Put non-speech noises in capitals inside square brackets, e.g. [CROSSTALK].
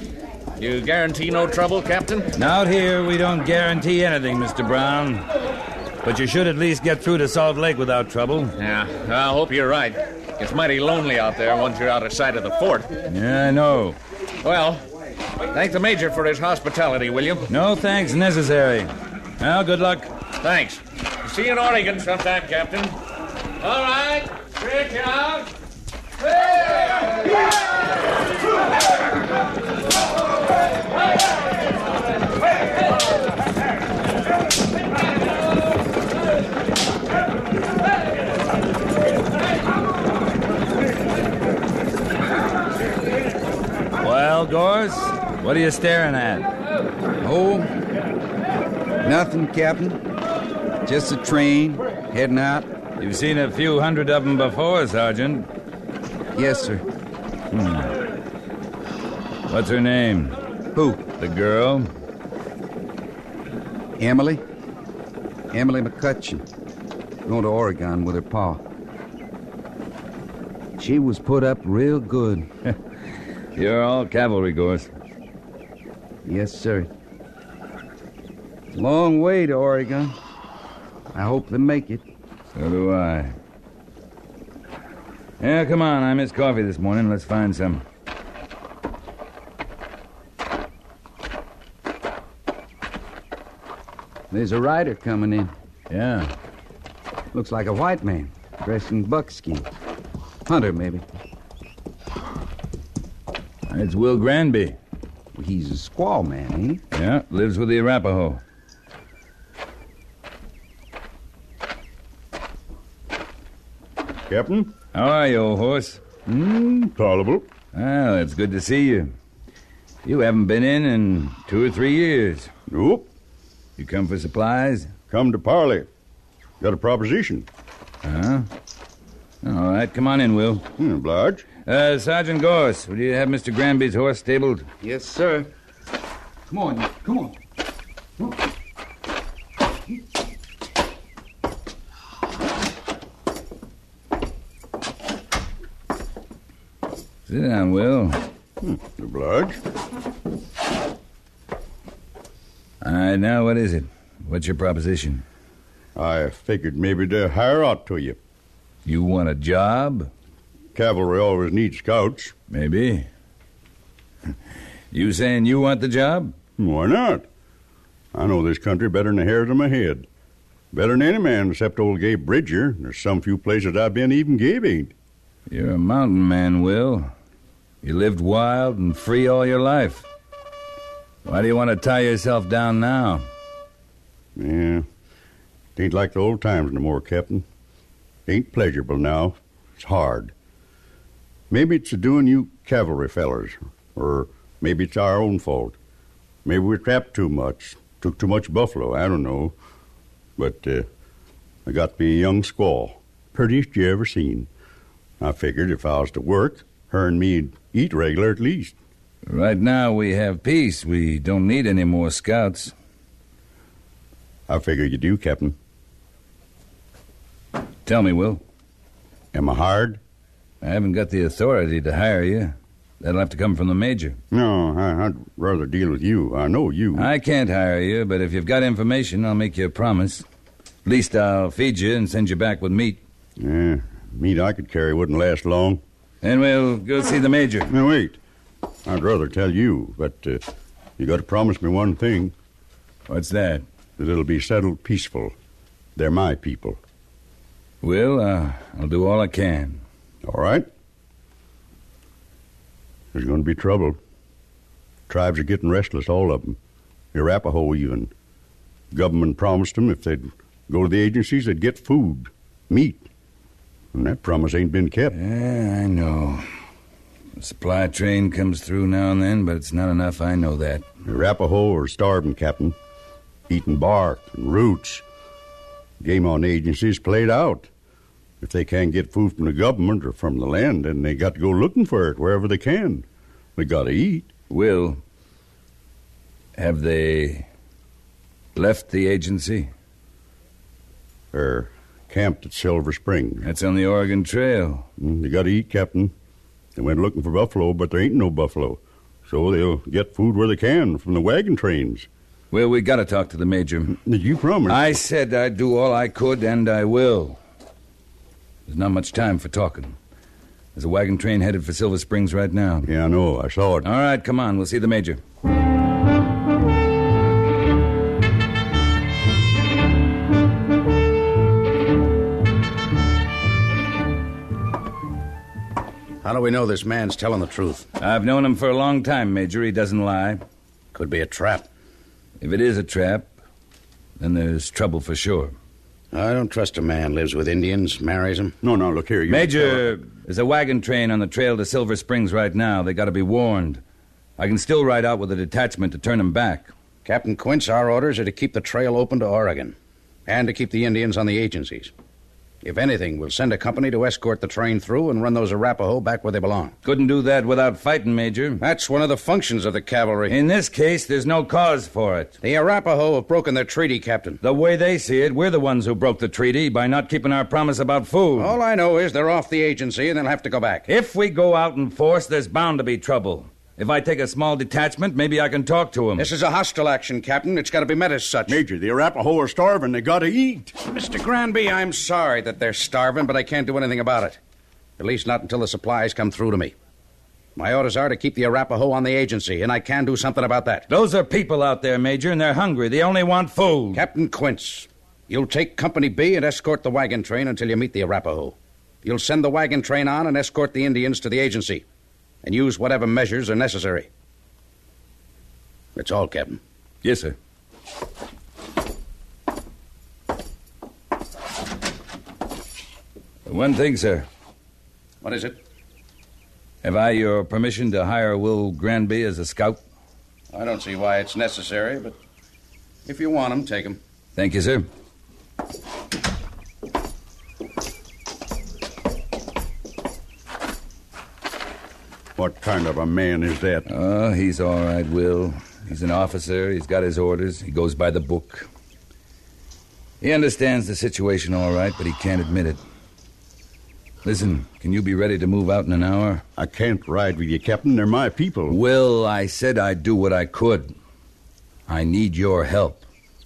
You guarantee no trouble, Captain? Out here, we don't guarantee anything, Mr. Brown. But you should at least get through to Salt Lake without trouble. Yeah, I hope you're right. It's mighty lonely out there once you're out of sight of the fort. Yeah, I know. Well, thank the Major for his hospitality, will you? No thanks necessary. Now, good luck. Thanks. See you in Oregon sometime, Captain. All right, stretch out. Well, Gorse, what are you staring at? Oh, nothing, Captain. Just a train heading out. You've seen a few hundred of them before, Sergeant. Yes, sir. Hmm. What's her name? Who? The girl? Emily. Emily McCutcheon. Going to Oregon with her pa. She was put up real [LAUGHS] good. You're all cavalry, Gorse. Yes, sir. Long way to Oregon. I hope they make it. So do I. Yeah, come on. I missed coffee this morning. Let's find some. There's a rider coming in. Yeah. Looks like a white man, dressed in buckskin. Hunter, maybe. It's Will Granby. He's a squaw man, ain't he? Yeah, lives with the Arapaho. Captain? How are you, old horse? Mm, tolerable. Well, it's good to see you. You haven't been in in two or three years. Nope. You come for supplies? Come to parley. Got a proposition. Huh? All right, come on in, Will. Hmm, obliged. Uh, Sergeant Gorse, will you have Mr. Granby's horse stabled? Yes, sir. Come on, come on. Come on. Sit down, Will. Hmm, obliged. All right, now what is it? What's your proposition? I figured maybe to hire out to you. You want a job? Cavalry always needs scouts. Maybe. you saying you want the job? Why not? I know this country better than the hairs on my head. Better than any man except old Gabe Bridger. There's some few places I've been even Gabe ain't. You're a mountain man, Will. You lived wild and free all your life. Why do you want to tie yourself down now? Yeah. It ain't like the old times no more, Captain. It ain't pleasurable now. It's hard. Maybe it's doing you cavalry fellers, or maybe it's our own fault. Maybe we trapped too much, took too much buffalo, I don't know. But uh, I got me a young squaw, prettiest you ever seen. I figured if I was to work, her and me'd eat regular at least. Right now we have peace. We don't need any more scouts. I figure you do, Captain. Tell me, Will. Am I hired? I haven't got the authority to hire you. That'll have to come from the major. No, I, would rather deal with you. I know you. I can't hire you, but if you've got information, I'll make you a promise. At least I'll feed you and send you back with meat. Yeah, meat I could carry wouldn't last long. Then we'll go see the major. Now, wait. I'd rather tell you, but uh, you got to promise me one thing. What's that? That it'll be settled peaceful. They're my people. Well, uh, I'll do all I can. All right. There's going to be trouble. Tribes are getting restless, all of them. The Arapaho, even. Government promised them if they'd go to the agencies, they'd get food, meat. And that promise ain't been kept. Yeah, I know. The supply train comes through now and then, but it's not enough. I know that. The Arapaho are starving, Captain. Eating bark and roots. Game on agencies played out. If they can't get food from the government or from the land, then they got to go looking for it wherever they can. They got to eat. Will, have they left the agency? Er, camped at Silver Spring. That's on the Oregon Trail. Mm, they got to eat, Captain. They went looking for buffalo, but there ain't no buffalo. So they'll get food where they can from the wagon trains. Well, we got to talk to the major. Did you promise? I said I'd do all I could, and I will. There's not much time for talking. There's a wagon train headed for Silver Springs right now. Yeah, I know. I saw it. All right, come on. We'll see the major. How do we know this man's telling the truth? I've known him for a long time, Major. He doesn't lie. Could be a trap. If it is a trap, then there's trouble for sure. I don't trust a man lives with Indians, marries them. No, no, look here, you Major, there's a wagon train on the trail to Silver Springs right now. They got to be warned. I can still ride out with a detachment to turn them back. Captain Quince, our orders are to keep the trail open to Oregon and to keep the Indians on the agencies. If anything, we'll send a company to escort the train through and run those Arapaho back where they belong. Couldn't do that without fighting, Major. That's one of the functions of the cavalry. In this case, there's no cause for it. The Arapaho have broken their treaty, Captain. The way they see it, we're the ones who broke the treaty by not keeping our promise about food. All I know is they're off the agency and they'll have to go back. If we go out in force, there's bound to be trouble. If I take a small detachment, maybe I can talk to him. This is a hostile action, Captain. It's got to be met as such. Major, the Arapaho are starving. They got to eat. Mr. Granby, I'm sorry that they're starving, but I can't do anything about it. At least not until the supplies come through to me. My orders are to keep the Arapaho on the agency, and I can do something about that. Those are people out there, Major, and they're hungry. They only want food. Captain Quince, you'll take Company B and escort the wagon train until you meet the Arapaho. You'll send the wagon train on and escort the Indians to the agency and use whatever measures are necessary. That's all, Captain. Yes, sir. One thing, sir. What is it? Have I your permission to hire Will Granby as a scout? I don't see why it's necessary, but if you want him, take him. Thank you, sir. What kind of a man is that? Oh, he's all right, Will. He's an officer. He's got his orders. He goes by the book. He understands the situation all right, but he can't admit it. Listen, can you be ready to move out in an hour? I can't ride with you, Captain. They're my people. Will, I said I'd do what I could. I need your help.